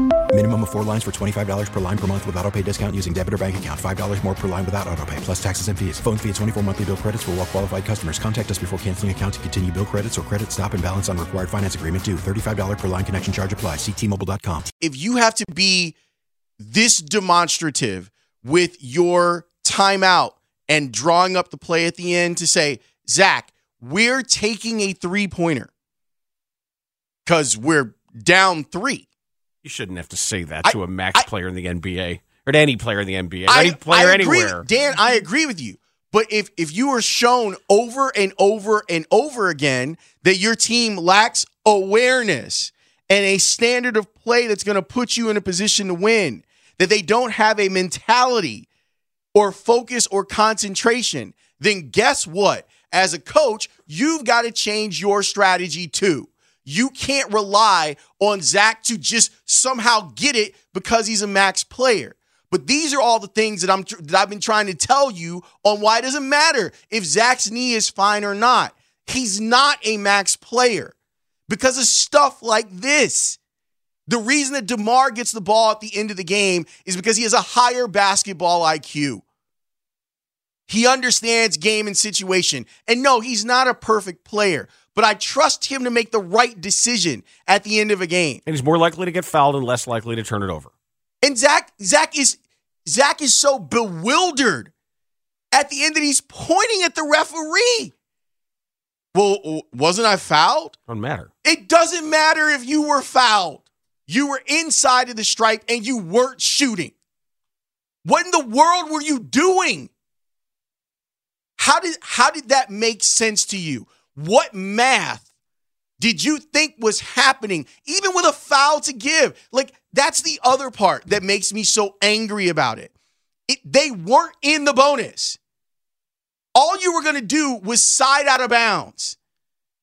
Minimum of four lines for $25 per line per month with auto pay discount using debit or bank account. $5 more per line without auto pay, plus taxes and fees. Phone fee at 24 monthly bill credits for all well qualified customers. Contact us before canceling account to continue bill credits or credit stop and balance on required finance agreement due. $35 per line connection charge apply. Ctmobile.com. if you have to be this demonstrative with your timeout and drawing up the play at the end to say, Zach, we're taking a three pointer because we're down three. You shouldn't have to say that I- to a max I- player in the NBA or to any player in the NBA, or any player I agree, anywhere. Dan, I agree with you. But if if you are shown over and over and over again that your team lacks awareness and a standard of play that's going to put you in a position to win, that they don't have a mentality or focus or concentration, then guess what? As a coach, you've got to change your strategy too. You can't rely on Zach to just somehow get it because he's a max player. But these are all the things that I'm that I've been trying to tell you on why it doesn't matter if Zach's knee is fine or not. He's not a max player because of stuff like this. The reason that DeMar gets the ball at the end of the game is because he has a higher basketball IQ. He understands game and situation. And no, he's not a perfect player, but I trust him to make the right decision at the end of a game. and he's more likely to get fouled and less likely to turn it over. And Zach, Zach is Zach is so bewildered at the end that he's pointing at the referee. Well, wasn't I fouled? Doesn't matter. It doesn't matter if you were fouled. You were inside of the stripe and you weren't shooting. What in the world were you doing? How did how did that make sense to you? What math did you think was happening even with a foul to give? Like that's the other part that makes me so angry about it. it they weren't in the bonus. All you were going to do was side out of bounds.